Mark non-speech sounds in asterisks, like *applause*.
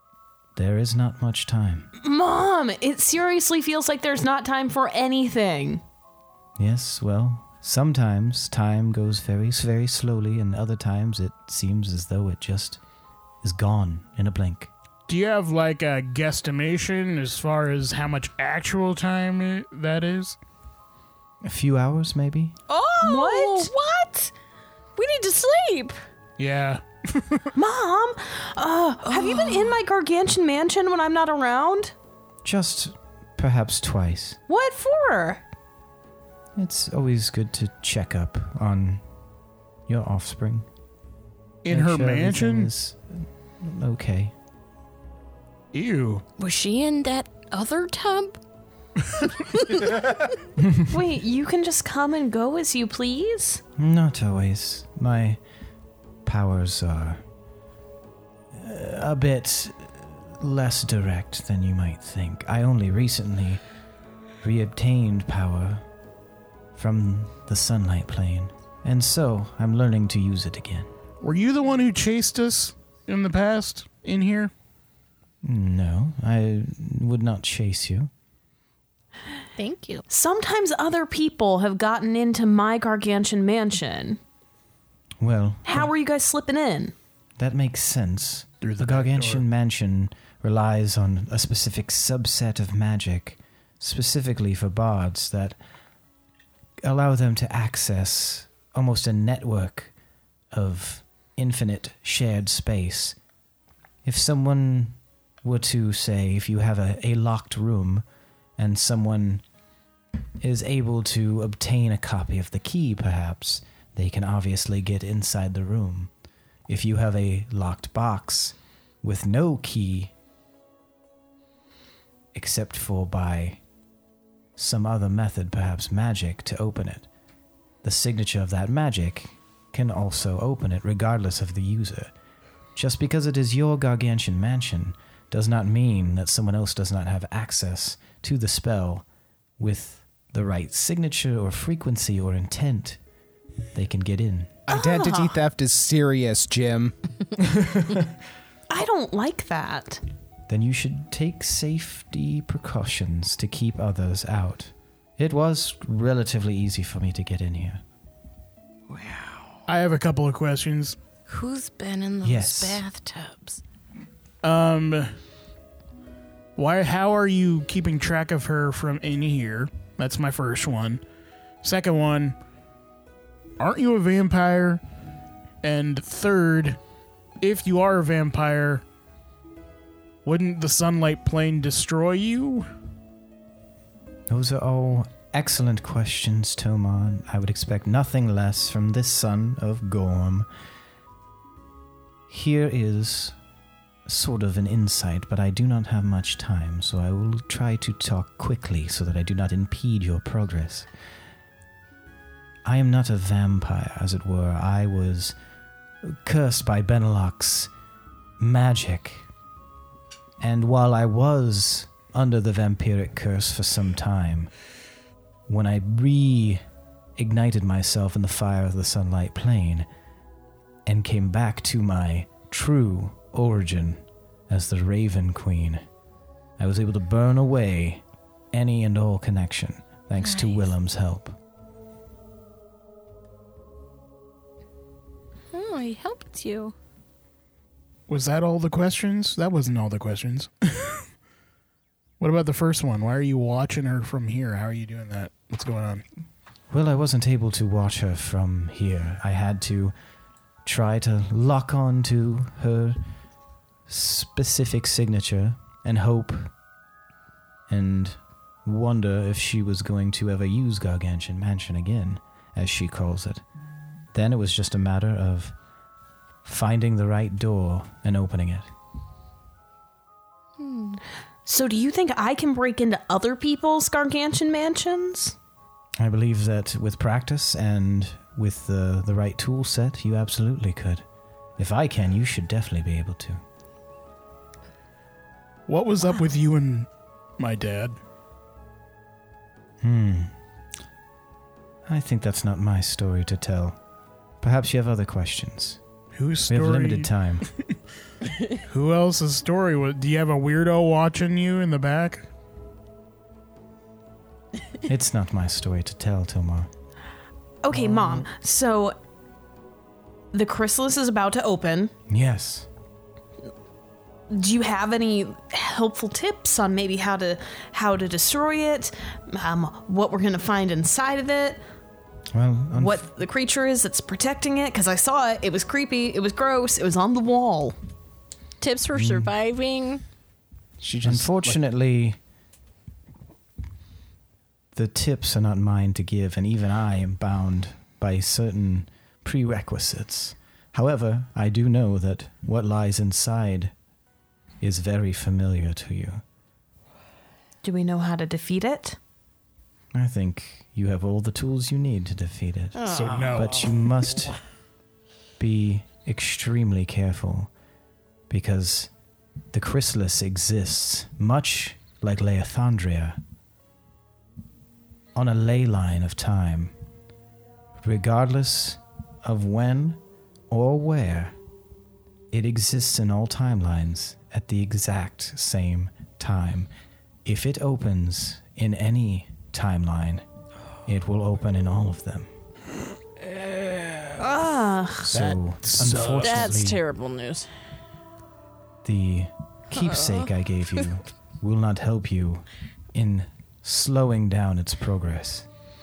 There is not much time. Mom, it seriously feels like there's not time for anything. Yes, well, sometimes time goes very, very slowly, and other times it seems as though it just is gone in a blink. Do you have like a guesstimation as far as how much actual time i that is? A few hours, maybe? Oh, What? What? We need to sleep. Yeah. Mom, uh, have *gasps* you been in my gargantuan mansion when I'm not around? Just perhaps twice. What for? It's always good to check up on your offspring. In Make her sure everything mansion? is uh, okay. Ew. Was she in that other tub? *laughs* Wait, you can just come and go as you please? Not always. My powers are uh, a bit less direct than you might think. I only recently reobtained power from the sunlight plane, and so I'm learning to use it again. Were you the one who chased us in the past in here? No, I would not chase you. Thank you. Sometimes other people have gotten into my gargantuan mansion. Well, How were you guys slipping in? That makes sense. Through the the back Gargantian door. Mansion relies on a specific subset of magic, specifically for bards, that allow them to access almost a network of infinite shared space. If someone were to say, if you have a, a locked room and someone is able to obtain a copy of the key, perhaps, they can obviously get inside the room. If you have a locked box with no key, except for by some other method, perhaps magic, to open it, the signature of that magic can also open it, regardless of the user. Just because it is your gargantuan mansion does not mean that someone else does not have access to the spell with the right signature or frequency or intent. They can get in. Identity Ah. theft is serious, Jim. I don't like that. then you should take safety precautions to keep others out. It was relatively easy for me to get in here. I have a couple of questions. Who's been in those Yes. bathtubs? Um why how are you keeping track of her from in here? That's my first one. Second one, aren't you a vampire? And third, if you are a vampire, wouldn't the sunlight plane destroy you? Those are all excellent questions, Toman. I would expect nothing less from this son of Gorm. Here is sort of an insight, but I do not have much time, so I will try to talk quickly so that I do not impede your progress. I am not a vampire, as it were. I was cursed by Benelok's magic. And while I was under the vampiric curse for some time. When I reignited myself in the fire of the sunlight plane and came back to my true origin as the Raven Queen, I was able to burn away any and all connection thanks to Nice. Willem's help. Oh, he helped you. Was that all the questions? That wasn't all the questions. *laughs* what about the first one? Why are you watching her from here? How are you doing that? What's going on? Well, I wasn't able to watch her from here. I had to try to lock on to her specific signature and hope and wonder if she was going to ever use Gargantian Mansion again, as she calls it. Then it was just a matter of finding the right door and opening it. So, do you think I can break into other people's gargantuan mansions? I believe that with practice and with the, the right tool set, you absolutely could. If I can, you should definitely be able to. What was up with you and my dad? Hmm. I think that's not my story to tell. Perhaps you have other questions. Whose We story? have limited time. Who else's story? wa- Do you have a weirdo watching you in the back? it's not my story to tell, Tomar. Okay, mom. So, the chrysalis is about to open. Yes. Do you have any helpful tips on maybe how to how to destroy it? Um, what we're gonna find inside of it? Well, un- What the creature is that's protecting it? Because I saw it. It was creepy. It was gross. It was on the wall. Tips for surviving. She just unfortunately, the tips are not mine to give, and even I am bound by certain prerequisites. However, I do know that what lies inside is very familiar to you. Do we know how to defeat it? I think you have all the tools you need to defeat it. So no. But you must be extremely careful because the chrysalis exists much like Leothandria on a ley line of time, regardless of when or where. It exists in all timelines at the exact same time. If it opens in any timeline, it will open in all of them. So, unfortunately, That's terrible news. the keepsake I gave you will not help you in slowing down its progress.